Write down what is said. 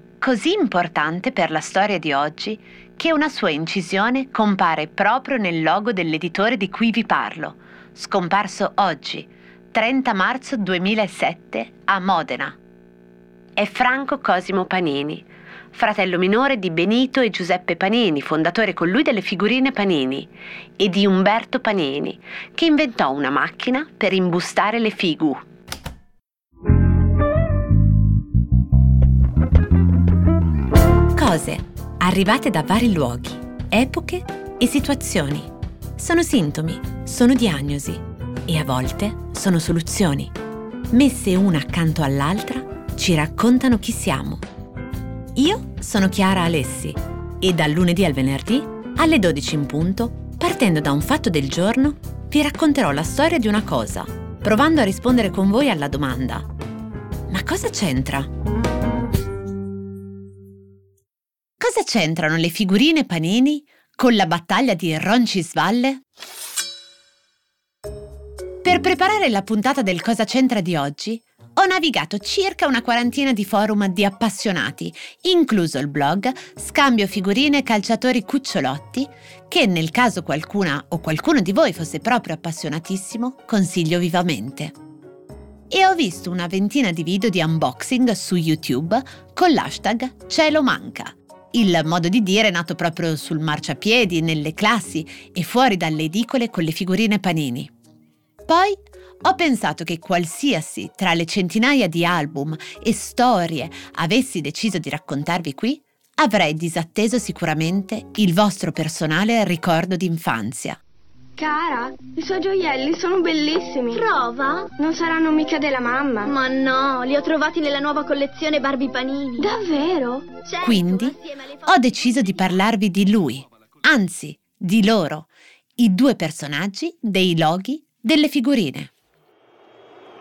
così importante per la storia di oggi che una sua incisione compare proprio nel logo dell'editore di cui vi parlo, scomparso oggi, 30 marzo 2007, a Modena. È Franco Cosimo Panini, fratello minore di Benito e Giuseppe Panini, fondatore con lui delle figurine Panini, e di Umberto Panini, che inventò una macchina per imbustare le figu. Cose arrivate da vari luoghi, epoche e situazioni. Sono sintomi, sono diagnosi e a volte sono soluzioni. Messe una accanto all'altra ci raccontano chi siamo io sono Chiara Alessi e dal lunedì al venerdì, alle 12 in punto, partendo da un fatto del giorno, vi racconterò la storia di una cosa, provando a rispondere con voi alla domanda Ma cosa c'entra? Cosa c'entrano le figurine panini con la battaglia di Roncisvalle? Per preparare la puntata del Cosa c'entra di oggi, ho navigato circa una quarantina di forum di appassionati, incluso il blog Scambio Figurine Calciatori Cucciolotti, che nel caso qualcuna o qualcuno di voi fosse proprio appassionatissimo, consiglio vivamente. E ho visto una ventina di video di unboxing su YouTube con l'hashtag Cielo Manca. Il modo di dire è nato proprio sul marciapiedi, nelle classi e fuori dalle edicole con le figurine panini. Poi ho pensato che qualsiasi tra le centinaia di album e storie avessi deciso di raccontarvi qui, avrei disatteso sicuramente il vostro personale ricordo d'infanzia. Cara, i suoi gioielli sono bellissimi. Prova? Non saranno mica della mamma. Ma no, li ho trovati nella nuova collezione Barbie Panini. Davvero? Certo, Quindi ho deciso di parlarvi di lui, anzi di loro, i due personaggi dei loghi delle figurine.